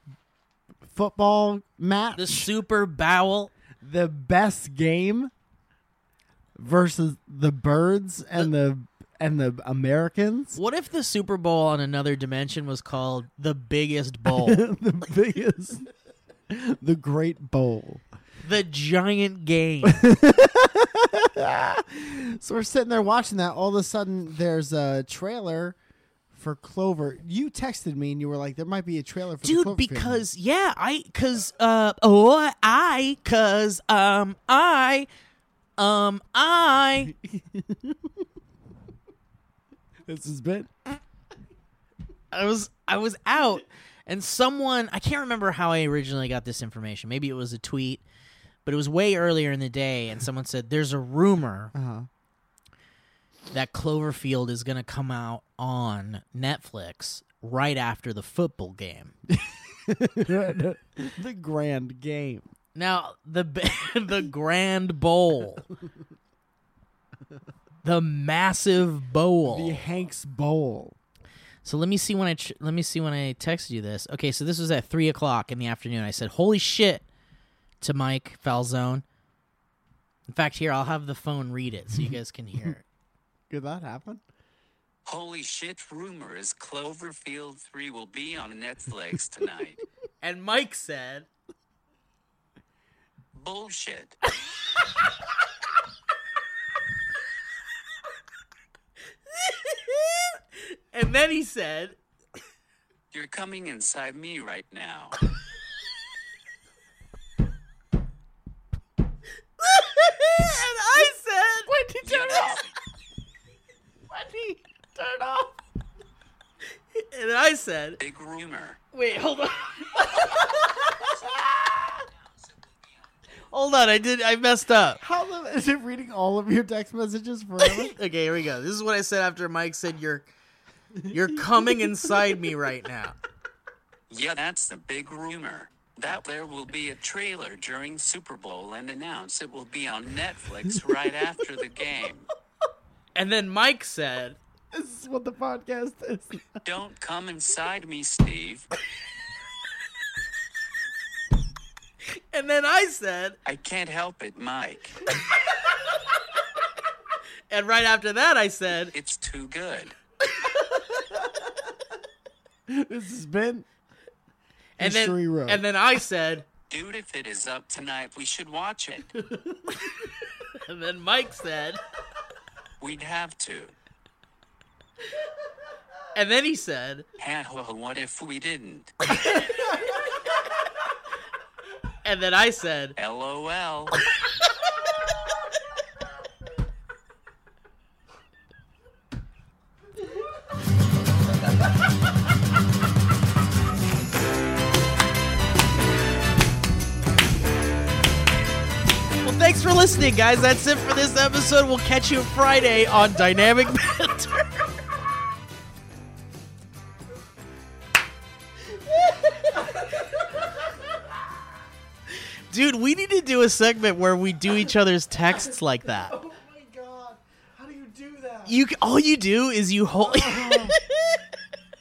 football match. The Super Bowl. the best game versus the birds and the and the Americans. What if the Super Bowl on another dimension was called the biggest bowl? the biggest the great bowl. the giant game. So we're sitting there watching that. All of a sudden there's a trailer for Clover. You texted me and you were like, there might be a trailer for the Dude, Cloverfield." because yeah, I cuz uh oh, I cuz um I um I this has been I was I was out and someone I can't remember how I originally got this information. Maybe it was a tweet, but it was way earlier in the day and someone said there's a rumor uh-huh. that Cloverfield is going to come out on Netflix right after the football game. the grand game. Now the b- the Grand Bowl, the massive bowl. The Hanks Bowl. So let me see when I ch- let me see when I texted you this. Okay, so this was at three o'clock in the afternoon. I said, "Holy shit!" to Mike Falzone. In fact, here I'll have the phone read it so you guys can hear Could that happen? Holy shit, rumor is Cloverfield 3 will be on Netflix tonight. it. And Mike said, Bullshit. and then he said, You're coming inside me right now. and I said, Wendy, turn off. Wendy, turn off. And I said, Big rumor. wait, hold on. hold on, I did, I messed up. How the is it reading all of your text messages forever? Okay, here we go. This is what I said after Mike said, "You're, you're coming inside me right now." Yeah, that's the big rumor. That there will be a trailer during Super Bowl and announce it will be on Netflix right after the game. And then Mike said, This is what the podcast is. Don't come inside me, Steve. And then I said, I can't help it, Mike. and right after that, I said, It's too good. This has been and History then, Road. and then I said, Dude, if it is up tonight, we should watch it. and then Mike said, We'd have to. and then he said, Ha ha ha, what if we didn't? and then I said, LOL. well, thanks for listening, guys. That's it for this episode. We'll catch you Friday on Dynamic Banter. Dude, we need to do a segment where we do each other's texts like that. Oh my god. How do you do that? You c- all you do is you hold.